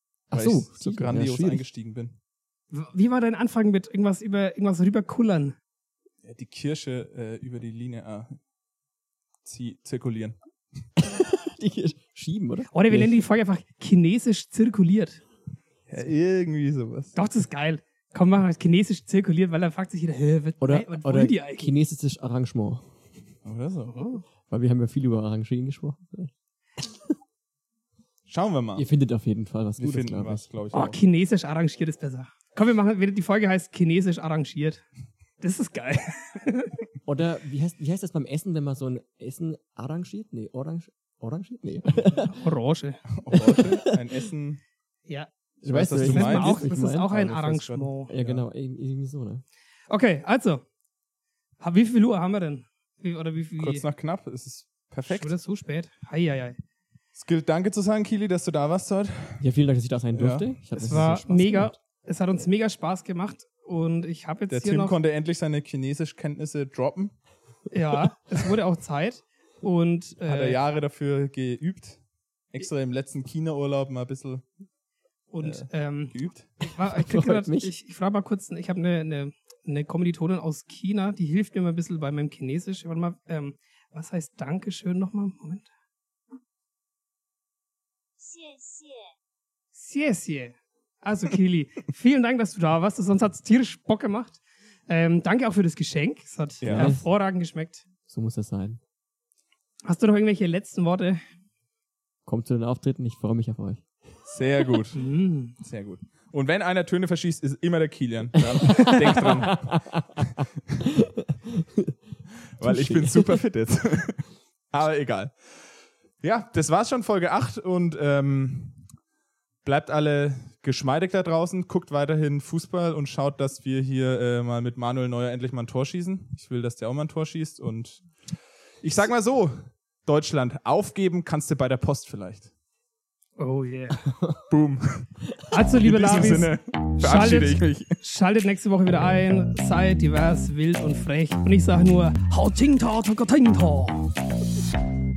Ach weil so, ich so sicher. grandios schwierig. eingestiegen bin. Wie war dein Anfang mit irgendwas über irgendwas rüberkullern? Ja, die Kirsche äh, über die Linie äh, zie- zirkulieren. Die hier schieben, oder? Oder wir Nee. nennen die Folge einfach chinesisch zirkuliert. Ja, irgendwie sowas. Doch, das ist geil. Komm, machen wir chinesisch zirkuliert, weil dann fragt sich jeder, hä, was, Oder, hä, was oder wollen die eigentlich? chinesisches Arrangement. Oder so. Weil wir haben ja viel über Arrangieren gesprochen. Schauen wir mal. Ihr findet auf jeden Fall was wir Gutes, finden glaube was, ich. glaube ich. Oh, auch. chinesisch arrangiert ist besser. Komm, wir machen, die Folge heißt chinesisch arrangiert. Das ist geil. Oder wie heißt, wie heißt das beim Essen, wenn man so ein Essen arrangiert? Nee, orange, orangiert? Nee. Orange. Orange, ein Essen. Ja, Ich weiß, was weiß, du was ich Das, heißt meinst. man auch, Ich das ist mein, auch ein aber das ist Arrangement. ja, genau, irg- irgendwie so, ne? Okay, also. Hab- Wie viel Uhr haben wir denn? Wie, oder wie viel? Kurz nach knapp, es ist perfekt. Oder so spät? Hei, hei, hei. Es gilt Danke zu sagen, Kili, dass du da warst heute. Ja, vielen Dank, dass ich da sein Ja. durfte. Ich hab- Es das hat war Spaß mega. gemacht. Es hat uns mega Spaß gemacht und ich habe jetzt Der hier Tim noch. konnte endlich seine Chinesischkenntnisse droppen. Ja, es wurde auch Zeit und Hat er äh, Jahre dafür geübt. Extra im letzten China-Urlaub mal ein bisschen und äh. ähm, geübt. ich, war, ich, krieg Freut grad, mich. ich, ich frage mal kurz. Ich habe eine eine eine Kommilitonin aus China, die hilft mir mal ein bisschen bei meinem Chinesisch. Warte mal, ähm, was heißt Dankeschön nochmal? Moment. 谢谢， Sehr, sehr. Also, Kili, vielen Dank, dass du da warst. Sonst hat es tierisch Bock gemacht. Ähm, danke auch für das Geschenk. Es hat Ja. hervorragend geschmeckt. So muss das sein. Hast du noch irgendwelche letzten Worte? Kommt zu den Auftritten, ich freue mich auf euch. Sehr gut. Hm. Sehr gut. Und wenn einer Töne verschießt, ist immer der Kilian. Dran. Denk dran. Weil ich Touché. bin super fit jetzt. Aber egal. Ja, das war's schon, Folge 8. Und ähm, bleibt alle geschmeidig da draußen, guckt weiterhin Fußball und schaut, dass wir hier äh, mal mit Manuel Neuer endlich mal ein Tor schießen. Ich will, dass der auch mal ein Tor schießt. Und ich sag mal so, Deutschland, aufgeben kannst du bei der Post vielleicht. Oh yeah. Boom. Also, liebe In diesem Labis, Sinne verabschiede ich mich. schaltet nächste Woche wieder ein. Seid divers, wild und frech. Und ich sage nur, hau ting ta, ta, ta, ting ta.